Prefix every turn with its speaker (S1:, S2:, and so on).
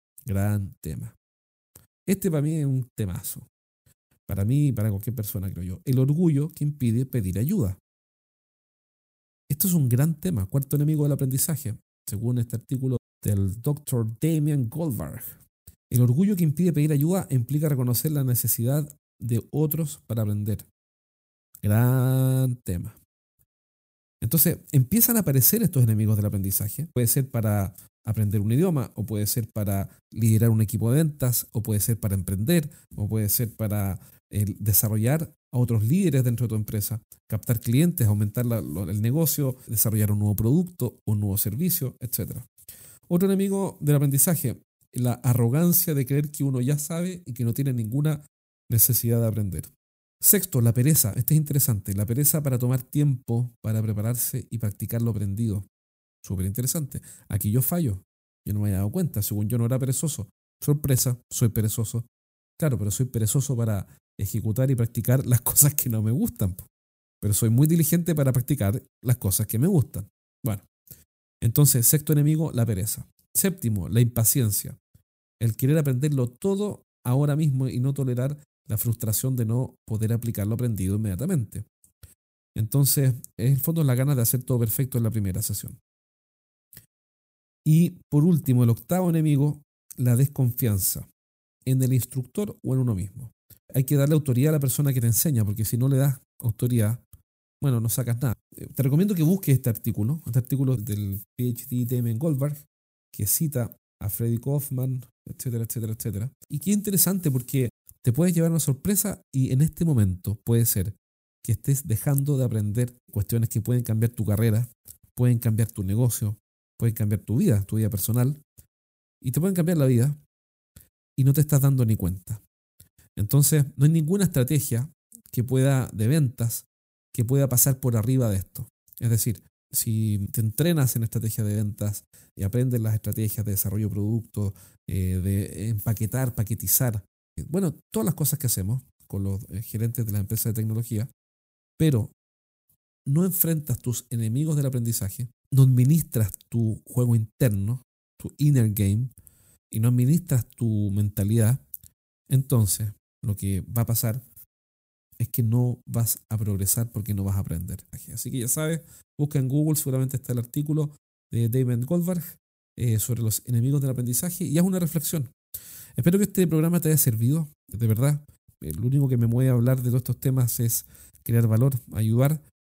S1: Gran tema. Este para mí es un temazo. Para mí y para cualquier persona, creo yo. El orgullo que impide pedir ayuda. Esto es un gran tema, cuarto enemigo del aprendizaje, según este artículo del Dr. Damien Goldberg. El orgullo que impide pedir ayuda implica reconocer la necesidad de otros para aprender. Gran tema. Entonces empiezan a aparecer estos enemigos del aprendizaje. Puede ser para aprender un idioma, o puede ser para liderar un equipo de ventas, o puede ser para emprender, o puede ser para eh, desarrollar a otros líderes dentro de tu empresa, captar clientes, aumentar el negocio, desarrollar un nuevo producto, un nuevo servicio, etc. Otro enemigo del aprendizaje, la arrogancia de creer que uno ya sabe y que no tiene ninguna necesidad de aprender. Sexto, la pereza. Este es interesante. La pereza para tomar tiempo para prepararse y practicar lo aprendido. Súper interesante. Aquí yo fallo. Yo no me había dado cuenta. Según yo no era perezoso. Sorpresa, soy perezoso. Claro, pero soy perezoso para ejecutar y practicar las cosas que no me gustan. Pero soy muy diligente para practicar las cosas que me gustan. Bueno, entonces, sexto enemigo, la pereza. Séptimo, la impaciencia. El querer aprenderlo todo ahora mismo y no tolerar la frustración de no poder aplicar lo aprendido inmediatamente. Entonces, en el fondo, la ganas de hacer todo perfecto en la primera sesión. Y por último, el octavo enemigo, la desconfianza en el instructor o en uno mismo. Hay que darle autoridad a la persona que te enseña, porque si no le das autoridad, bueno, no sacas nada. Eh, te recomiendo que busques este artículo, este artículo del PhD Damon Goldberg, que cita a Freddy Kaufman, etcétera, etcétera, etcétera. Y qué interesante porque te puedes llevar una sorpresa y en este momento puede ser que estés dejando de aprender cuestiones que pueden cambiar tu carrera, pueden cambiar tu negocio, pueden cambiar tu vida, tu vida personal, y te pueden cambiar la vida y no te estás dando ni cuenta. Entonces, no hay ninguna estrategia que pueda de ventas que pueda pasar por arriba de esto. Es decir, si te entrenas en estrategia de ventas y aprendes las estrategias de desarrollo de productos, eh, de empaquetar, paquetizar, bueno, todas las cosas que hacemos con los eh, gerentes de las empresas de tecnología, pero no enfrentas tus enemigos del aprendizaje, no administras tu juego interno, tu inner game, y no administras tu mentalidad, entonces lo que va a pasar es que no vas a progresar porque no vas a aprender. Así que ya sabes, busca en Google, seguramente está el artículo de David Goldberg eh, sobre los enemigos del aprendizaje y haz una reflexión. Espero que este programa te haya servido, de verdad. Lo único que me mueve a hablar de todos estos temas es crear valor, ayudar